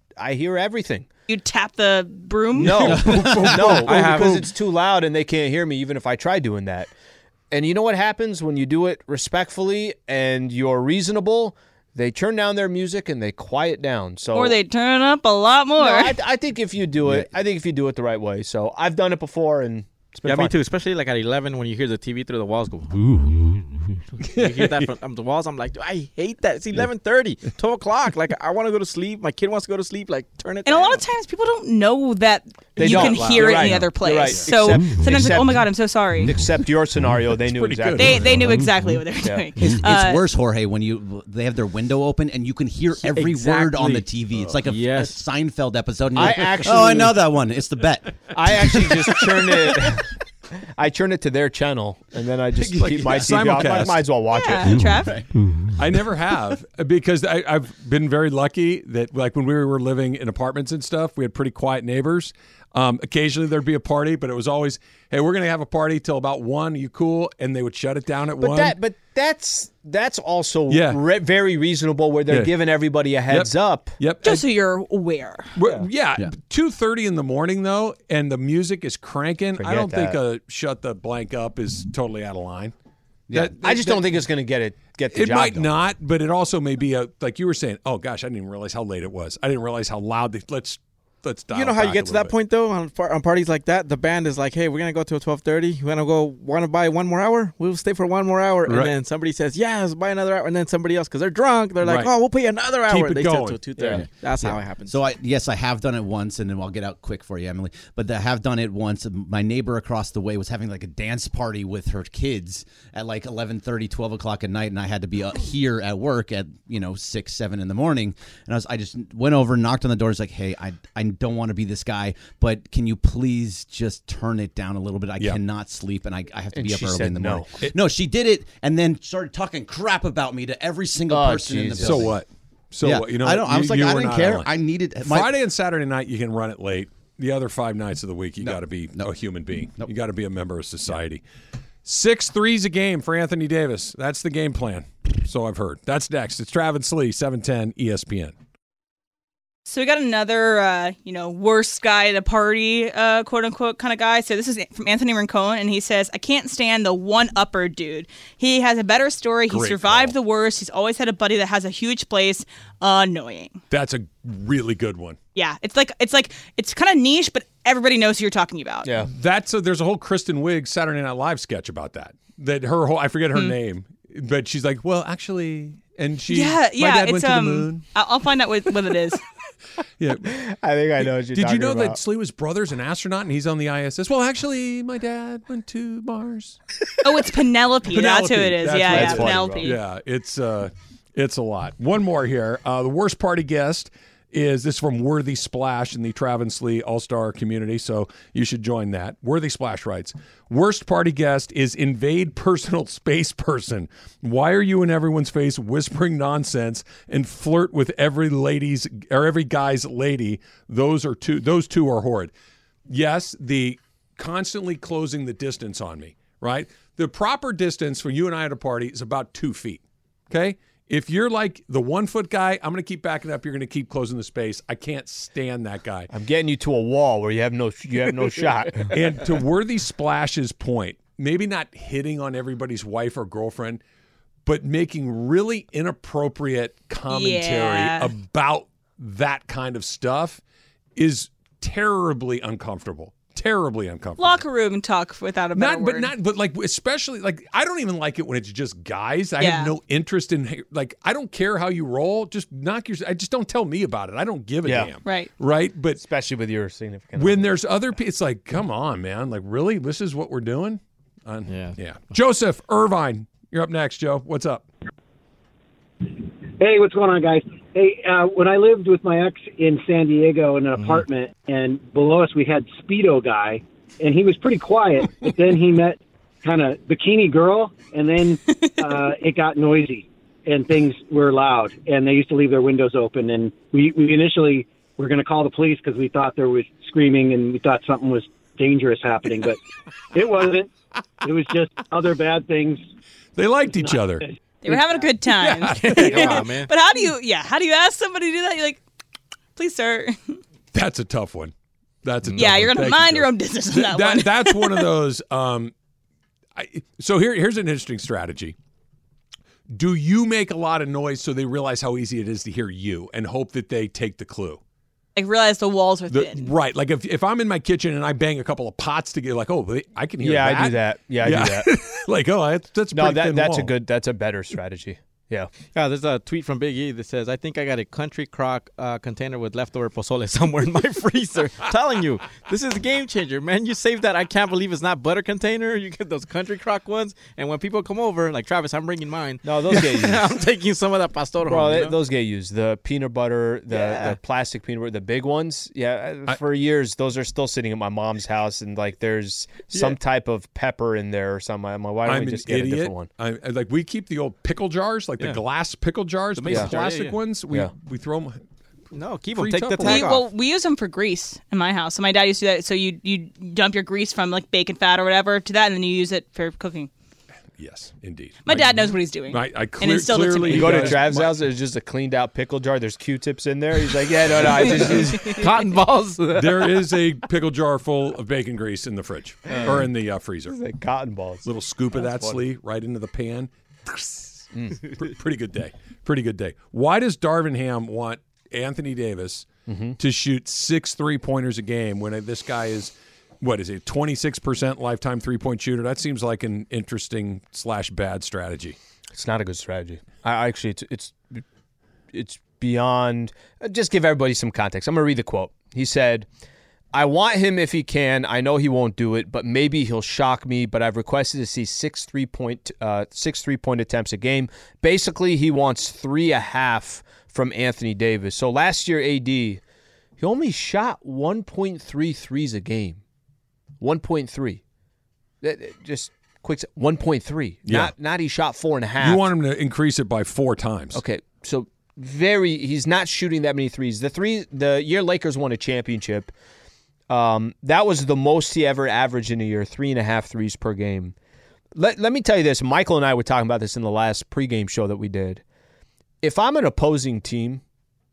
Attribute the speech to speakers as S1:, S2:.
S1: I hear everything.
S2: You tap the broom.
S1: No, Mm-hmm. no,
S3: I have-
S1: because it's too loud and they can't hear me, even if I try doing that. And you know what happens when you do it respectfully and you're reasonable? They turn down their music and they quiet down. So
S2: or they turn up a lot more.
S1: No, I, I think if you do it, I think if you do it the right way. So I've done it before, and it's been
S3: Yeah, me
S1: fun.
S3: too. Especially like at eleven when you hear the TV through the walls go. Ooh. you hear that from um, the walls. I'm like, dude, I hate that. It's 11:30, 12 o'clock. Like I want to go to sleep. My kid wants to go to sleep. Like turn it.
S2: and a
S3: down.
S2: lot of times people don't know that
S1: They
S2: you
S1: don't.
S2: can
S1: Wow.
S2: hear
S1: You're
S2: it
S1: right.
S2: in the other
S1: You're
S2: place.
S1: right.
S2: So
S1: Except-
S2: sometimes, like,
S1: except-
S2: oh my god, I'm so sorry.
S1: Except your scenario, they knew
S4: pretty good.
S1: exactly. Uh-huh.
S2: They they knew exactly what they were doing.
S5: It's, it's
S2: Uh,
S5: worse, Jorge, when you they have their window open and you can hear every word on the TV. It's like a, a
S3: Yes.
S5: Seinfeld episode. And you're
S1: Uh, I
S5: like,
S1: actually-
S5: oh, I know that one. It's the bet.
S1: I actually just turn it. I turn it to their channel, and then I just
S4: Like,
S1: keep my
S4: yeah,
S1: TV off. I
S4: simulcast.
S1: might as well watch
S2: yeah,
S1: it.
S2: Trav.
S4: I never have because I, I've been very lucky that like when we were living in apartments and stuff, we had pretty quiet neighbors. Um, occasionally there'd be a party, but it was always, hey, we're gonna have a party till about one. you cool? And they would shut it down at
S1: But
S4: one.
S1: that, but that's that's also
S4: Yeah.
S1: re- very reasonable, where they're
S4: Yeah.
S1: giving everybody a heads up.
S4: yep.
S2: Just so you're aware.
S4: We're- yeah, two thirty in the morning though, and the music is cranking. I
S1: Forget
S4: don't think
S1: that.
S4: a shut the blank up is totally out of line. That-
S1: I just don't think it's going to get it get the
S4: It
S1: job
S4: might
S1: done.
S4: not, but it also may be a like you were saying. Oh gosh, I didn't even realize how late it was. I didn't realize how loud. They, let's let's dial
S3: You know how
S4: back
S3: you
S4: a
S3: get to
S4: little
S3: that
S4: bit.
S3: point though on, par- on parties like that, the band is like, "Hey, we're gonna go till twelve thirty. We're gonna go. Want to buy one more hour? We'll stay for one more hour."
S4: Right.
S3: And then somebody says, "Yeah, let's buy another hour." And then somebody else, because they're drunk, they're like,
S4: Right.
S3: "Oh, we'll pay another hour."
S4: it
S3: they
S4: going.
S3: till two thirty. That's how it happens.
S5: So I yes, I have done it once, and then I'll get out quick for you, Emily. But I have done it once. My neighbor across the way was having like a dance party with her kids at like 11, 12 o'clock at night, and I had to be uh, here at work at you know six, seven in the morning. And I was I just went over, knocked on the door, was like, hey, I I don't want to be this guy, but can you please just turn it down a little bit? I
S4: Yeah.
S5: cannot sleep, and I, I have to
S1: And
S5: be up
S1: she
S5: early
S1: said
S5: in the
S1: no.
S5: morning. no, she did it, and then started talking crap about me to every single
S1: Oh,
S5: person in the
S1: Jesus.
S4: So
S5: building.
S4: what? So
S5: Yeah,
S4: what? You know,
S5: I don't- I
S4: you-
S5: was like,
S4: you
S5: I
S4: were
S5: didn't
S4: not
S5: care.
S4: online.
S5: I needed- my-
S4: Friday and Saturday night. You can run it late. The other five nights of the week, you got to be a human being. You got to be a member of society. Six threes a game for Anthony Davis. That's the game plan. So I've heard. That's next. It's Travis Lee, seven ten E ESPN.
S2: So we got another, uh, you know, worst guy at a party, uh, quote unquote, kind of guy. So this is from Anthony Rincon, and he says, "I can't stand the one upper dude. He has a better story. He
S4: Great
S2: survived
S4: call.
S2: the worst. He's always had a buddy that has a huge place. Annoying.
S4: That's a really good one.
S2: Yeah, it's like it's like it's kind of niche, but everybody knows who you're talking about.
S1: Yeah.
S4: That's a, there's a whole Kristen Wiig Saturday Night Live sketch about that. That her whole I forget
S5: Hmm.
S4: her name, but she's like, well, actually, and she
S2: yeah, yeah.
S4: my dad
S2: it's
S4: went
S2: um,
S4: to the moon.
S2: I- I'll find out what, what it is.
S4: Yeah.
S1: I think I know what you're
S4: Did you
S1: talking
S4: know that
S1: about.
S4: Sliwa's brother's an astronaut and he's on the ISS? Well, actually, my dad went to Mars.
S2: oh, it's Penelope. That's who it is.
S4: That's
S2: yeah,
S4: right.
S2: yeah,
S4: That's funny,
S2: Penelope.
S4: bro. Yeah, it's uh, it's a lot. One more here. Uh, the worst party guest is this from Worthy Splash in the Travis Lee All Star community. So you should join that. Worthy Splash writes: Worst party guest is invade personal space person. Why are you in everyone's face whispering nonsense and flirt with every lady's or every guy's lady? Those are two. Those two are horrid yes, the constantly closing the distance on me, right? The proper distance for you and I at a party is about two feet. Okay. If you're like the one foot guy, I'm going to keep backing up. You're going to keep closing the space. I can't stand that guy.
S1: I'm getting you to a wall where you have no you have no shot.
S4: and to Worthy Splash's point, maybe not hitting on everybody's wife or girlfriend, but making really inappropriate commentary
S2: Yeah.
S4: about that kind of stuff is terribly uncomfortable. Terribly uncomfortable.
S2: Locker room and talk without a better
S4: not but
S2: word.
S4: not but like especially like I don't even like it when it's just guys. I
S2: Yeah.
S4: have no interest in like I don't care how you roll. Just knock your. I just don't tell me about it. I don't give a
S1: Yeah.
S4: damn.
S2: Right.
S4: Right. But
S1: Especially with your significant.
S4: when there's other people, it's like, come on, man. Like really, this is what we're doing. Uh,
S3: Yeah.
S4: Yeah. Joseph Irvine, you're up next, Joe. What's up?
S6: Hey, what's going on, guys? Hey, uh, when I lived with my ex in San Diego
S4: Mm-hmm.
S6: in an apartment, and below us we had Speedo guy, and he was pretty quiet. but then he met kind of bikini girl, and then uh, it got noisy, and things were loud, and they used to leave their windows open. And we, we initially were going to call the police because we thought there was screaming, and we thought something was dangerous happening, but it wasn't. It was just other bad things.
S4: They liked each other.
S2: They were having a good time.
S3: Come on, man.
S2: But how do you? Yeah, how do you ask somebody to do that? You're like, please, sir.
S4: That's a tough one. That's a tough
S2: Yeah,
S4: one.
S2: you're gonna
S4: Thank you,
S2: mind
S4: Joe.
S2: your own business on that, one.
S4: that's one of those. Um, I, so here, here's an interesting strategy. Do you make a lot of noise so they realize how easy it is to hear you and hope that they take the clue?
S2: I realize the walls are
S4: The-
S2: thin.
S4: right. Like if, if I'm in my kitchen and I bang a couple of pots together, like, oh, they- I can hear
S1: Yeah,
S4: that.
S1: I do that. Yeah, I do
S4: that. like, oh, that's, that's a
S1: No,
S4: pretty
S1: that,
S4: thin
S1: that's a
S4: wall.
S1: good. That's a better strategy. Yeah.
S3: Yeah, Ah, there's a tweet from Big E that says, "I think I got a country crock uh, container with leftover pozole somewhere in my freezer." Telling you, this is a game changer, man. You save that. I can't believe it's not butter container. You get those country crock ones, and when people come over, like Travis, I'm bringing mine.
S1: No, those get used.
S3: I'm taking some of that pastor
S1: Bro,
S3: home.
S1: they-
S3: you know?
S1: those get used. The peanut butter, the, the plastic peanut butter, the big ones. Yeah, I- for years, those are still sitting at my mom's house, and like there's some type of pepper in there or something. I'm like, why don't
S4: I'm
S1: we just
S4: an
S1: get
S4: idiot.
S1: a different one?
S4: I, I- like we keep the old pickle jars, like
S3: Yeah.
S4: the glass pickle jars,
S3: The
S4: the,
S3: mason jar, yeah,
S4: plastic
S3: yeah.
S4: ones. We
S1: Yeah.
S4: we throw them.
S3: no, keep them.
S4: Free
S3: Take the
S4: Tupperware.
S2: We,
S3: tag off.
S2: well, we use them for grease in my house. So my dad used to do that. So you you dump your grease from like bacon fat or whatever to that, and then you use it for cooking.
S4: Yes, indeed.
S2: My dad knows what he's doing.
S4: I, I
S2: and
S4: clear,
S2: instilled it to
S4: clearly
S2: me.
S1: You go to
S4: does.
S1: Trav's house, there's just a cleaned out pickle jar. There's Q-tips in there. He's like, yeah, no, no, I just use
S3: cotton balls.
S4: there is a pickle jar full of bacon grease in the fridge or in the uh, freezer.
S1: like cotton balls.
S4: Little scoop of that sleeve right into the pan.
S1: Mm.
S4: Pr- pretty good day. Pretty good day. Why does Darvin Ham want Anthony Davis
S1: Mm-hmm.
S4: to shoot six three pointers a game when this guy is, what is it, 26% lifetime three point shooter? That seems like an interesting slash bad strategy.
S1: It's not a good strategy. I I actually, it's it's, it's beyond. uh, Just give everybody some context. I'm gonna read the quote. He said, "I want him if he can. I know he won't do it, but maybe he'll shock me. But I've requested to see six three point uh, six three point attempts a game. Basically, he wants three a half from Anthony Davis. So last year, AD, he only shot 1.3 threes a game. 1.3. That- that- Just quick, s- 1.3.
S4: Yeah.
S1: Not not he shot four and a half.
S4: You want him to increase it by four times.
S1: Okay, so very he's not shooting that many threes. The three the year Lakers won a championship, um, that was the most he ever averaged in a year, three and a half threes per game. Let let me tell you this, Michael and I were talking about this in the last pregame show that we did. If I'm an opposing team